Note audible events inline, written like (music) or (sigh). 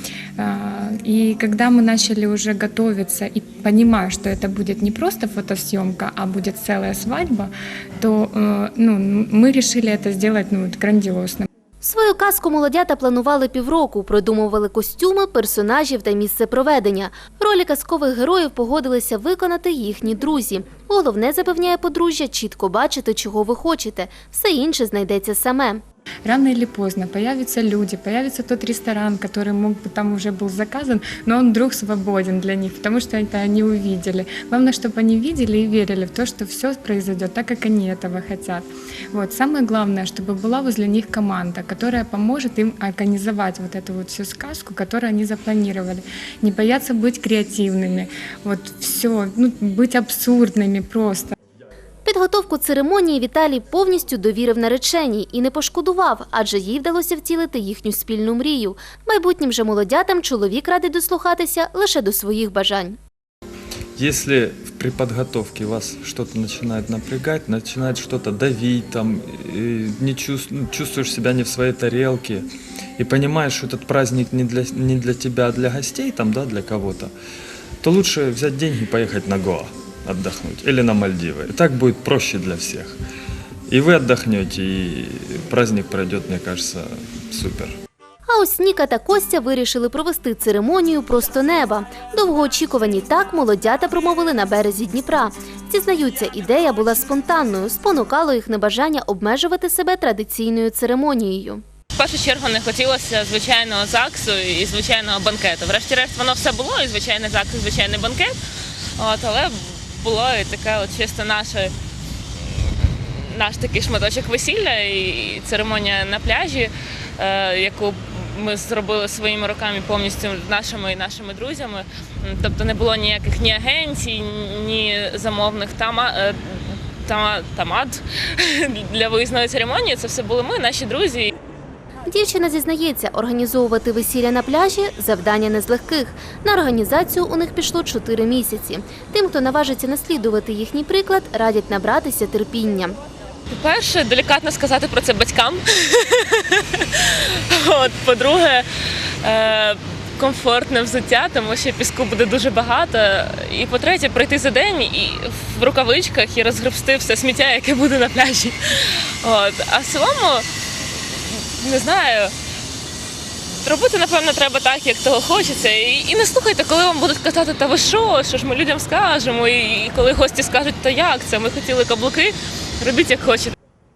А, И когда мы начали уже готовиться и понимая, что это будет не просто фотосъемка, а будет целая свадьба, то э, ну, мы решили это сделать ну, вот грандиозно. Свою казку молодята планували півроку, продумували костюми, персонажів та місце проведення. Ролі казкових героїв погодилися виконати їхні друзі. Головне запевняє подружжя чітко бачити, чого ви хочете. Все інше знайдеться саме. Рано или поздно появятся люди, появится тот ресторан, который мог бы там уже был заказан, но он вдруг свободен для них, потому что это они увидели. Главное, чтобы они видели и верили в то, что все произойдет так, как они этого хотят. Вот. Самое главное, чтобы была возле них команда, которая поможет им организовать вот эту вот всю сказку, которую они запланировали. Не бояться быть креативными, вот все, ну, быть абсурдными просто. Підготовку церемонії Віталій повністю довірив нареченій і не пошкодував, адже їй вдалося втілити їхню спільну мрію. Майбутнім же молодятам чоловік радить дослухатися лише до своїх бажань. Если при подготовке вас что-то начинает напрягать, начинает что-то давить, там, не ну, чувствуешь себя не в своей тарелке, и понимаешь, что этот праздник не для, не для тебя, а для гостей, там, да, для кого-то, то лучше взять деньги и поехать на Гоа отдохнуть или на Мальдивы. И так будет проще для всех. И вы отдохнете, и праздник пройдет, мне кажется, супер. А ось Ніка та Костя вирішили провести церемонію просто неба. Довгоочікувані так молодята промовили на березі Дніпра. Зізнаються, ідея була спонтанною, спонукало їх небажання обмежувати себе традиційною церемонією. В першу чергу не хотілося звичайного ЗАГСу і звичайного банкету. Врешті-решт воно все було, і звичайний ЗАГС, і звичайний банкет. От, але було і таке от чисто наше, наш такий шматочок весілля і церемонія на пляжі, е, яку ми зробили своїми руками повністю нашими і нашими друзями. Тобто не було ніяких ні агенцій, ні замовних тама, е, тама, тамад (laughs) для виїзної церемонії. Це все були ми, наші друзі. Дівчина зізнається, організовувати весілля на пляжі завдання не з легких. На організацію у них пішло 4 місяці. Тим, хто наважиться наслідувати їхній приклад, радять набратися терпіння. По-перше, делікатно сказати про це батькам. (laughs) От, по-друге, е, комфортне взуття, тому що піску буде дуже багато. І по-третє, пройти за день і в рукавичках і розгребсти все сміття, яке буде на пляжі. От. А в цілому, не знаю. Робити, напевно, треба так, як того хочеться. І, і не слухайте, коли вам будуть казати, та ви що, що ж ми людям скажемо, і, коли гості скажуть, та як це, ми хотіли каблуки, робіть як хочете.